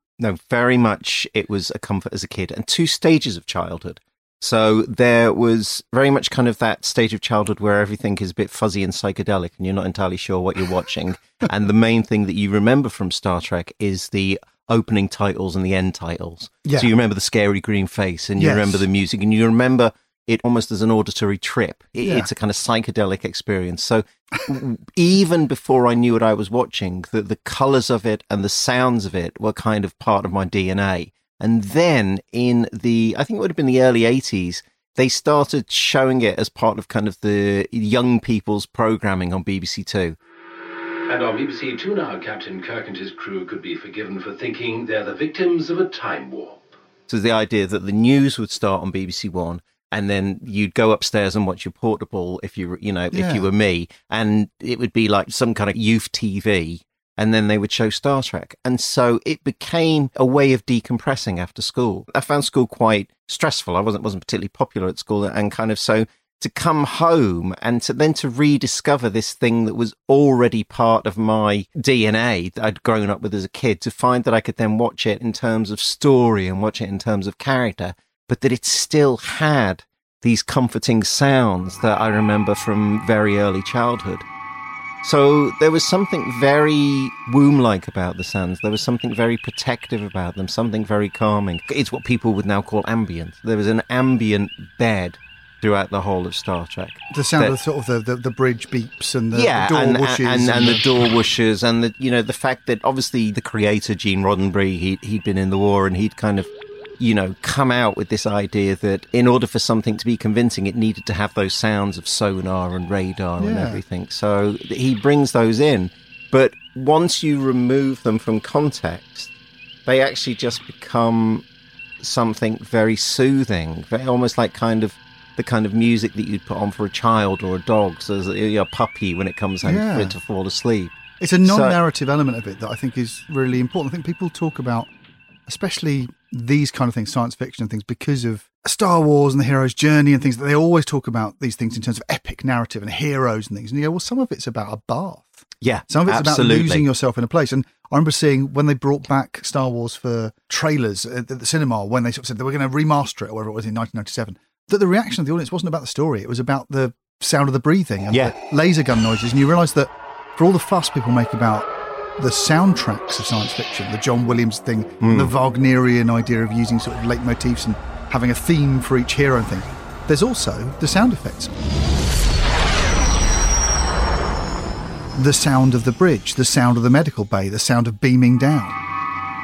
No, very much it was a comfort as a kid and two stages of childhood. So there was very much kind of that stage of childhood where everything is a bit fuzzy and psychedelic and you're not entirely sure what you're watching. and the main thing that you remember from Star Trek is the opening titles and the end titles. Yeah. So you remember the scary green face and you Yes. remember the music and you remember it almost as an auditory trip. It- Yeah. It's a kind of psychedelic experience. So even before I knew what I was watching, the, the colors of it and the sounds of it were kind of part of my DNA. And then in the, I think it would have been the early 80s, they started showing it as part of kind of the young people's programming on BBC Two. And on BBC Two now, Captain Kirk and his crew could be forgiven for thinking they're the victims of a time warp. So the idea that the news would start on BBC One, and then you'd go upstairs and watch your portable if you, were- you know, Yeah. if you were me, and it would be like some kind of youth TV, and then they would show Star Trek, and so it became a way of decompressing after school. I found school quite stressful. I wasn't wasn't particularly popular at school, and kind of so to come home and to then to rediscover this thing that was already part of my DNA that I'd grown up with as a kid, to find that I could then watch it in terms of story and watch it in terms of character, but that it still had these comforting sounds that I remember from very early childhood. So there was something very womb like about the sounds. There was something very protective about them, something very calming. It's what people would now call ambient. There was an ambient bed throughout the whole of Star Trek. The sound That- of sort of the, the, the bridge beeps and the, yeah, the door and, whooshes and, and the the- door whooshes, and the you know the fact that obviously the creator Gene Roddenberry he he'd been in the war and he'd kind of you know come out with this idea that in order for something to be convincing, it needed to have those sounds of sonar and radar and everything. So he brings those in, but once you remove them from context, they actually just become something very soothing, very, almost like kind of the kind of music that you'd put on for a child or a dog, so a, puppy when it comes home Yeah. for it to fall asleep. It's a non-narrative element of it that I think is really important. I think people talk about, especially these kind of things, science fiction and things, because of Star Wars and the hero's journey and things, that they always talk about these things in terms of epic narrative and heroes and things. And you go, well, some of it's about a bath. Yeah, Some of it's absolutely. about losing yourself in a place. And I remember seeing when they brought back Star Wars for trailers at the cinema, when they sort of said they were going to remaster it or whatever it was in 1997, that the reaction of the audience wasn't about the story. It was about the sound of the breathing and Yeah. the laser gun noises. And you realise that for all the fuss people make about the soundtracks of science fiction, the John Williams thing, Hmm. the Wagnerian idea of using sort of leitmotifs and having a theme for each hero and things, there's also the sound effects. The sound of the bridge, the sound of the medical bay, the sound of beaming down.